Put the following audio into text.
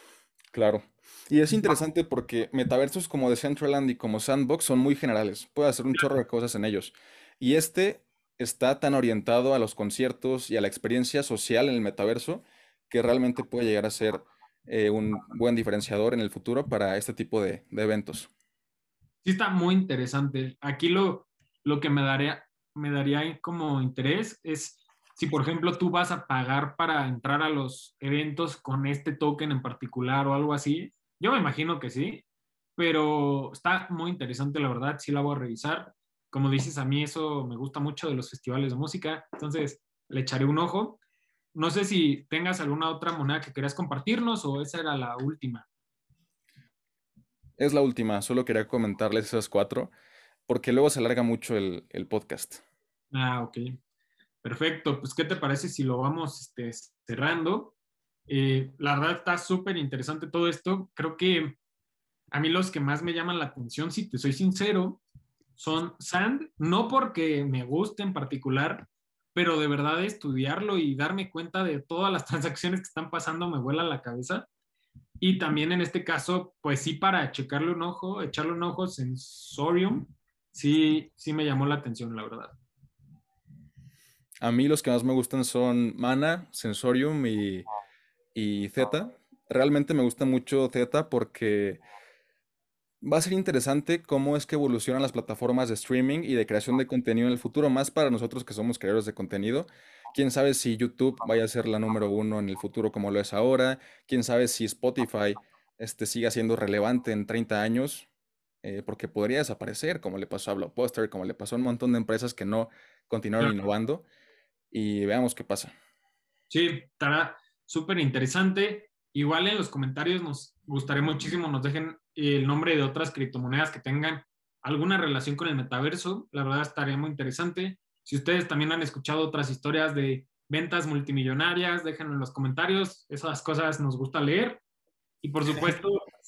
Claro. Y es interesante porque metaversos como Decentraland y como Sandbox son muy generales. Puede hacer un chorro de cosas en ellos. Y este está tan orientado a los conciertos y a la experiencia social en el metaverso que realmente puede llegar a ser eh, un buen diferenciador en el futuro para este tipo de, eventos. Sí, está muy interesante. Aquí lo, lo que me daría, me daría como interés es si, por ejemplo, tú vas a pagar para entrar a los eventos con este token en particular o algo así. Yo me imagino que sí, pero está muy interesante, la verdad, sí la voy a revisar. Como dices, a mí eso me gusta mucho de los festivales de música, entonces le echaré un ojo. No sé si tengas alguna otra moneda que querías compartirnos o esa era la última. Es la última, solo quería comentarles esas cuatro, porque luego se alarga mucho el, podcast. Ah, ok. Perfecto, pues ¿qué te parece si lo vamos este, cerrando? Eh, la verdad está súper interesante todo esto. Creo que a mí los que más me llaman la atención, si te soy sincero, son Sand, no porque me guste en particular, pero de verdad estudiarlo y darme cuenta de todas las transacciones que están pasando me vuela la cabeza. Y también en este caso, pues sí, para checarle un ojo, echarle un ojo, Sensorium, sí, sí me llamó la atención, la verdad. A mí los que más me gustan son Mana, Sensorium y, y Zeta. Realmente me gusta mucho Zeta porque Va a ser interesante cómo es que evolucionan las plataformas de streaming y de creación de contenido en el futuro, más para nosotros que somos creadores de contenido. Quién sabe si YouTube vaya a ser la número uno en el futuro como lo es ahora. Quién sabe si Spotify este, siga siendo relevante en 30 años, eh, porque podría desaparecer, como le pasó a Blockbuster, como le pasó a un montón de empresas que no continuaron innovando. Y veamos qué pasa. Sí, estará súper interesante. Igual en los comentarios nos gustaría muchísimo nos dejen el nombre de otras criptomonedas que tengan alguna relación con el metaverso. La verdad estaría muy interesante. Si ustedes también han escuchado otras historias de ventas multimillonarias, déjenlo en los comentarios. Esas cosas nos gusta leer. Y por supuesto,